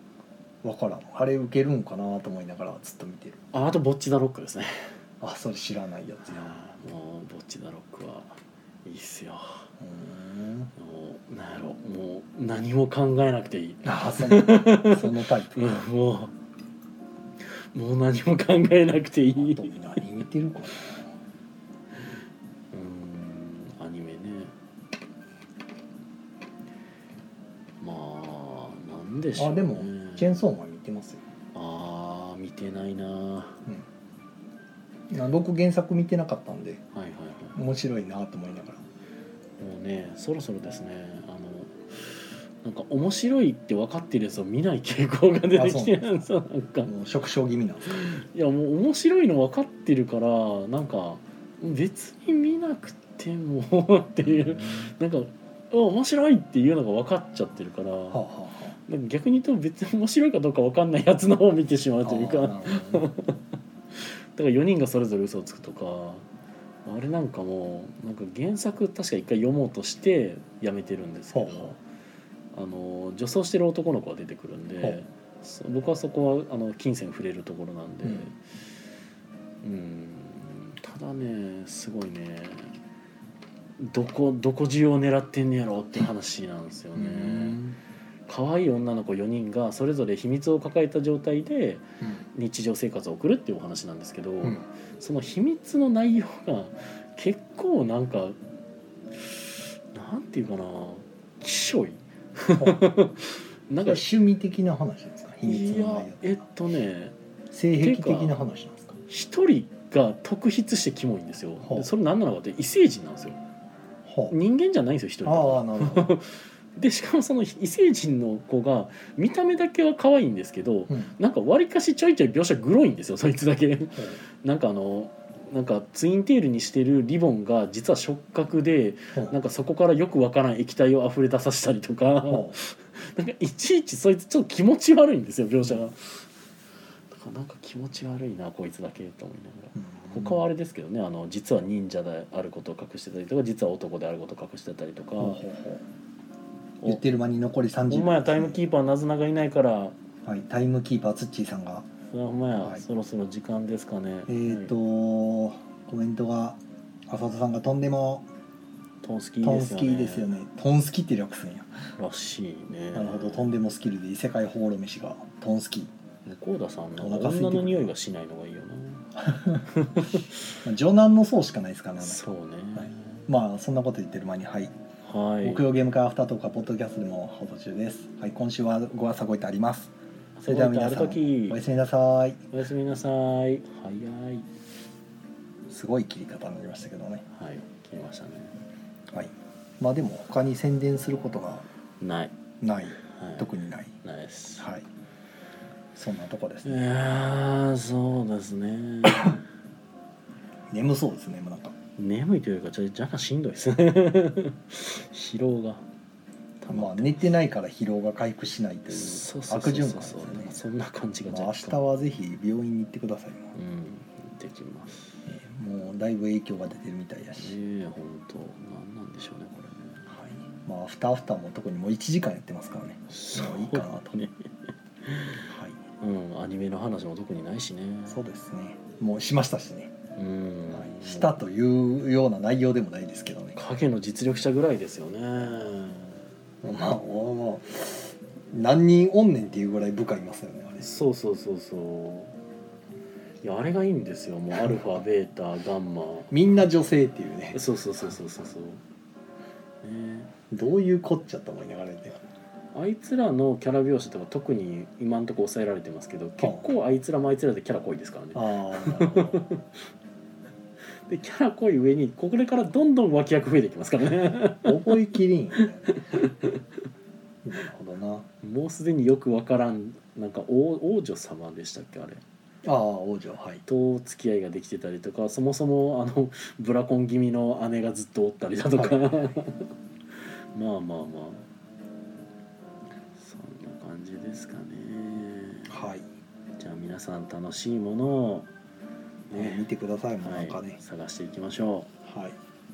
うん、分からんあれ受けるんかなと思いながらずっと見てるああと「ぼっちだロック」ですねあそれ知らないやついややーもう「ぼっちだロック」はいいっすようーんもうなんやろもう何も考えなくていいあそ のそのタイプうんもうもう何も考えなくていいあと何見てるかなうーんアニメねまあなんでし ょう、ね、あでもチェーンソーマン見てますよあー見てないなはな僕原作見てなかったんでいはいはい面白いなと思いながらもうねそろそろですねあのなんか面白いって分かってるやつを見ない傾向が出てきてるんですよなんかもう食傷気味なんですかいやもう面白いの分かってるからなんか別に見なくてもっていうなんかあ面白いっていうのが分かっちゃってるからはあ、はあはあなんか逆に言うと別に面白いかどうか分かんないやつの方を見てしまうというかだかあーなるほど ねら4人がそれぞれ嘘をつくとかあれなんかもうなんか原作確か一回読もうとしてやめてるんですけほうほどあの女装してる男の子が出てくるんほでうそ僕はそこはあの金銭触れるところなんでうんうんただねすごいねどこどこ中を狙ってんねやろっていう話なんですようね。ん可愛い女の子4人がそれぞれ秘密を抱えた状態で日常生活を送るっていうお話なんですけど、 うんその秘密の内容が結構なんかなんていうかなきしょいなんそれかは趣味的な話ですか秘密いのや内容えっとね性癖的な話なんですか一人が特筆してキモいんですよほうでそれ何なのかって異星人なんですよは人間じゃないんですよ一人ああはあなるほど、でしかもその異星人の子が見た目だけは可愛いんですけどうんなんかわりかしちょいちょい描写グロいんですよそいつだけ なんかあのなんかツインテールにしてるリボンが実は触覚でほうなんかそこからよくわからん液体を溢れ出させたりとかほ なんかいちいちそいつちょっと気持ち悪いんですよ描写がだからなんか気持ち悪いなこいつだけと思いながらううん他はあれですけどねあの実は忍者であることを隠してたりとか実は男であることを隠してたりとかほうほうほう言ってる間に残り30ほ秒んまやタイムキーパーなずながいないからはい、タイムキーパーツッチーさんがほんまや、はいそろそろ時間ですかねえっ、とコメントが浅田さんが「とんでもトンスキートでンすスよキねーですよね」トンスキーって略すんや、らしいねなるほどとんでもスキルで異世界放浪飯がトンスキー、向田さんのお腹空いてくる女の匂いがしないのがいいよまあ、女男の層しかないですからねなあの人そうねまあそんなこと言ってる間にはい、はい木曜ゲーム会アフタートークはポッドキャストでも放送中ですはい今週はご朝ごいてありますそれでは皆さある時んおやすみなさいおやすみなさい早いすごい切り方になりましたけどねはい切りましたねはいまあでも他に宣伝することがない、ないはい、特にないないです、はいそんなとこですいねやーそうです ね眠そうですねもうなんか眠いというかちょっと若干しんどいですね 疲労が溜ままあって寝てないから疲労が回復しないという悪そうそうそう循環そうですよなんねかそんな感じがまあ明若日干はぜひ病院に行ってくださいもうん行ってきますう,、もうだいぶ影響が出てるみたいやし、ねえ本当なんなんでしょうねこれねはい、まあアフターアフターも特にもう1時間やってますからねもういいかなと、ねはい、うんアニメの話も特にないしねそうですねもうしましたしね、うん、はい、したというような内容でもないですけどね影の実力者ぐらいですよねまあもう何人おんねんっていうぐらい部下いますよねあれそうそうそうそういやあれがいいんですよもうアルファベータガンマみんな女性っていうねそうそうそうそうそうそうねどういうこっちゃと思いながらねあいつらのキャラ描写とか特に今んとこ抑えられてますけど結構あいつらもあいつらでキャラ濃いですからねああなるほどでキャラ濃い上にこれからどんどん脇役増えていきますから ね覚えきりんよねなるほどなもうすでによくわからんなんか王王女様でしたっけあれああ王女はいと付き合いができてたりとかそもそもあの ブラコン気味の姉がずっとおったりだとか、 はいまあまあまあそんな感じですかねはい、じゃあ皆さん楽しいものを見ね、てくださいもうはなんいかね、探していきましょはい